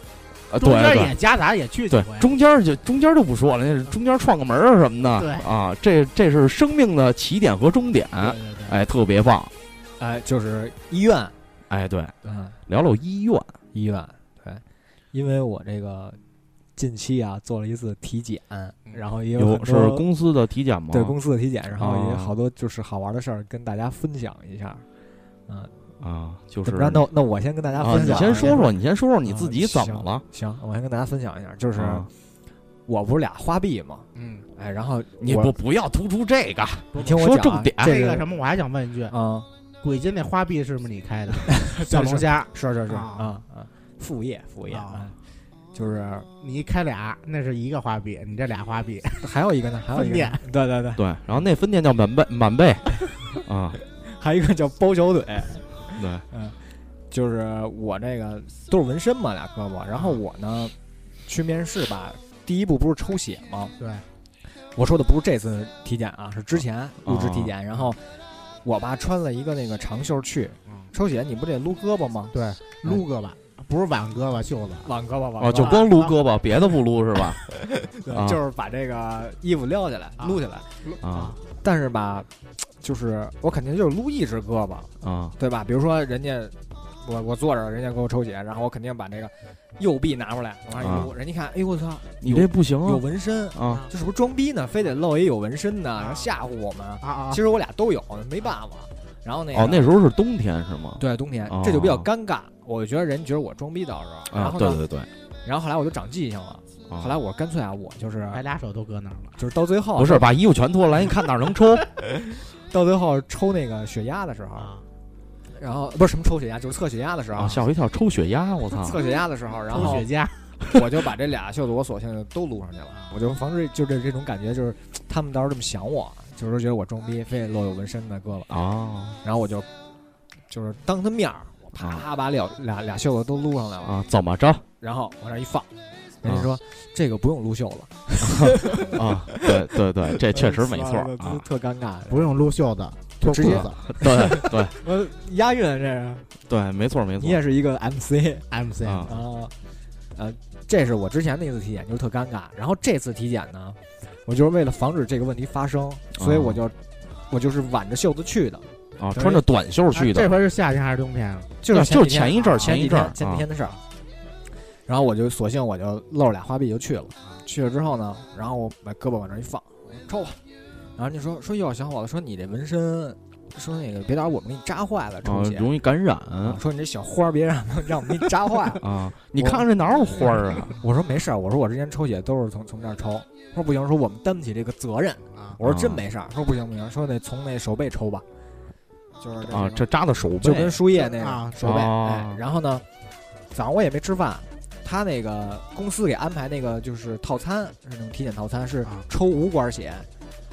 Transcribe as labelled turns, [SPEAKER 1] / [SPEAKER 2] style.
[SPEAKER 1] 啊，对
[SPEAKER 2] 中间
[SPEAKER 1] 对
[SPEAKER 2] 也夹杂也去几
[SPEAKER 1] 对
[SPEAKER 2] 回，。啊
[SPEAKER 1] 中间儿就中间儿就不说了，那是中间儿串个门儿啊什么
[SPEAKER 2] 对
[SPEAKER 1] 的啊，这这是生命的起点和终点，
[SPEAKER 2] 对对对，
[SPEAKER 1] 哎，特别棒，
[SPEAKER 3] 哎，就是医院，
[SPEAKER 1] 哎，对，
[SPEAKER 3] 嗯，
[SPEAKER 1] 聊聊医院
[SPEAKER 3] 医院，对，因为我这个近期啊做了一次体检，
[SPEAKER 2] 嗯
[SPEAKER 3] 然后也有很
[SPEAKER 1] 有是
[SPEAKER 3] 多
[SPEAKER 1] 公司的体检吗？
[SPEAKER 3] 对公司的体检，然后也有
[SPEAKER 1] 啊
[SPEAKER 3] 好多就是好玩的事儿跟大家分享一下。
[SPEAKER 1] 啊，就是
[SPEAKER 3] 怎么着？那那我先跟大家
[SPEAKER 1] 啊，
[SPEAKER 3] 分
[SPEAKER 1] 你
[SPEAKER 3] 享，
[SPEAKER 1] 先说说，。你先说说你
[SPEAKER 3] 啊
[SPEAKER 1] 自己怎么了？
[SPEAKER 3] 行，我先跟大家分享一下，就是
[SPEAKER 1] 啊
[SPEAKER 3] 我不是俩花臂嘛，
[SPEAKER 2] 嗯，
[SPEAKER 3] 哎，然后
[SPEAKER 1] 你
[SPEAKER 3] 我
[SPEAKER 1] 不不要突出这个，
[SPEAKER 3] 你听我
[SPEAKER 1] 说
[SPEAKER 3] 讲啊
[SPEAKER 1] 重点
[SPEAKER 3] 这
[SPEAKER 2] 这个什么，我还想问一句，
[SPEAKER 3] 啊，
[SPEAKER 2] 鬼金那花臂是不是你 开的？小龙虾，
[SPEAKER 3] 是是是
[SPEAKER 2] 啊
[SPEAKER 3] 啊啊，副业副业
[SPEAKER 2] 啊
[SPEAKER 3] 啊，就是
[SPEAKER 2] 你一开俩，那是一个花臂，你这俩 花臂，
[SPEAKER 3] 还有一个呢，还有一
[SPEAKER 2] 分
[SPEAKER 3] 个呢，对对 对，
[SPEAKER 1] 对，然后那分店叫满贝满 贝啊，
[SPEAKER 3] 还有一个叫包小腿，
[SPEAKER 1] 对，
[SPEAKER 3] 就是我这个都是纹身嘛，俩胳膊。然后我呢，去面试吧，第一步不是抽血吗？
[SPEAKER 2] 对，
[SPEAKER 3] 我说的不是这次体检啊，是之前
[SPEAKER 1] 哦
[SPEAKER 3] 入职体检。然后我吧穿了一个那个长袖去
[SPEAKER 2] 嗯
[SPEAKER 3] 抽血，你不得撸胳膊吗？
[SPEAKER 2] 对，撸胳膊，不是挽胳膊袖子，
[SPEAKER 3] 挽胳膊，挽
[SPEAKER 1] 哦，就光撸
[SPEAKER 3] 啊
[SPEAKER 1] 胳膊，别的不撸是吧？啊
[SPEAKER 3] 就是把这个衣服撩起来，
[SPEAKER 2] 啊
[SPEAKER 3] 撸起来。
[SPEAKER 1] 啊
[SPEAKER 3] 但是吧，就是我肯定就是撸一只胳膊，
[SPEAKER 1] 啊
[SPEAKER 3] 对吧？比如说人家我我坐着，人家给我抽血，然后我肯定把这个右臂拿出来往
[SPEAKER 1] 啊
[SPEAKER 3] 上一撸，人家一看，哎呦我操，
[SPEAKER 1] 你这不行啊
[SPEAKER 3] 有纹身，
[SPEAKER 1] 啊！
[SPEAKER 3] 这是不是装逼呢？非得露一有纹身呢，然后吓唬我们。
[SPEAKER 2] 啊啊
[SPEAKER 3] 其，实我俩都有，没办法。然后那个、
[SPEAKER 1] 哦，那时候是冬天是吗？
[SPEAKER 3] 啊对冬天、
[SPEAKER 1] 哦
[SPEAKER 3] 这就比较尴尬，我觉得人觉得我装逼到时候。然
[SPEAKER 1] 啊，
[SPEAKER 3] 后呢，
[SPEAKER 1] 对对对。
[SPEAKER 3] 然后后来我就长记性了，
[SPEAKER 1] 啊哎
[SPEAKER 3] 后来我干脆啊，我就是
[SPEAKER 2] 把俩手都搁那儿了，
[SPEAKER 3] 就是到最后啊
[SPEAKER 1] 不是把衣服全脱了，来你看哪儿能 抽？
[SPEAKER 3] 到最后抽那个血压的时候，
[SPEAKER 2] 啊，
[SPEAKER 3] 然后不是什么抽血压，就是测血压的时候。
[SPEAKER 1] 啊，吓我一跳，抽血压，我 操！
[SPEAKER 3] 测血压的时候，然
[SPEAKER 2] 抽
[SPEAKER 3] 后
[SPEAKER 2] 雪茄，
[SPEAKER 3] 我就把这俩袖子我索性就都撸上去了，我就防止就这这种感觉，就是他们到时候这么想我，就是觉得我装逼，非得露有纹身的胳膊。
[SPEAKER 1] 啊
[SPEAKER 3] 然后我就就是当他面儿，我啪啪把俩俩俩袖子都撸上来了，
[SPEAKER 1] 啊，怎么着
[SPEAKER 3] 然后往那儿一放，人家说、这个不用撸袖子，
[SPEAKER 1] 啊？对对对，这确实没错儿
[SPEAKER 3] 就
[SPEAKER 1] 啊！
[SPEAKER 3] 特尴尬，
[SPEAKER 2] 不用撸袖子，脱
[SPEAKER 3] 直接
[SPEAKER 2] 裤子
[SPEAKER 1] 对对
[SPEAKER 3] 我押韵这是，
[SPEAKER 1] 对，没错儿没错啊
[SPEAKER 3] 你
[SPEAKER 1] 儿。
[SPEAKER 3] 也是一个 MC
[SPEAKER 2] ，MC，
[SPEAKER 1] 啊
[SPEAKER 3] 啊，呃，这是我之前那次体检，就是特尴尬。然后这次体检呢，我就是为了防止这个问题发生，所以我就、我就是挽着袖子去的，
[SPEAKER 1] 啊，穿着短袖去的
[SPEAKER 3] 哎
[SPEAKER 2] 这回是夏天还是冬天啊？
[SPEAKER 3] 就是
[SPEAKER 1] 就是
[SPEAKER 3] 几天
[SPEAKER 1] 前一阵儿
[SPEAKER 3] 啊
[SPEAKER 1] 前
[SPEAKER 3] 前
[SPEAKER 1] 一阵儿
[SPEAKER 3] 几天前
[SPEAKER 1] 啊
[SPEAKER 3] 几天的事儿。然后我就索性我就露着俩花臂就去了，啊去了之后呢，然后我把胳膊往这儿一放，我说抽吧。啊然后人家说说又要想我了，说你这纹身，说那个别到时候我们给你扎坏了，
[SPEAKER 1] 啊
[SPEAKER 3] 抽血。，
[SPEAKER 1] 容易嗯感染
[SPEAKER 3] 啊说你这小花儿别让 让我们给你扎坏了。
[SPEAKER 1] 啊！你看看这哪有花儿 啊？
[SPEAKER 3] 我说没事儿，我说我之前抽血都是从从这儿抽。他说不行，说我们担不起这个责任。
[SPEAKER 2] 啊，
[SPEAKER 3] 我说真没事儿，说不行不行，说得从那手背抽吧。就是这
[SPEAKER 1] 啊，
[SPEAKER 3] 种
[SPEAKER 1] 这扎的手
[SPEAKER 3] 就跟
[SPEAKER 1] 背，
[SPEAKER 3] 输液那
[SPEAKER 2] 啊
[SPEAKER 3] 样手背。
[SPEAKER 1] 啊
[SPEAKER 3] 哎，然后呢，早上我也没吃饭，他那个公司给安排那个就是套餐是那种体检套餐，是
[SPEAKER 2] 啊
[SPEAKER 3] 抽五管血，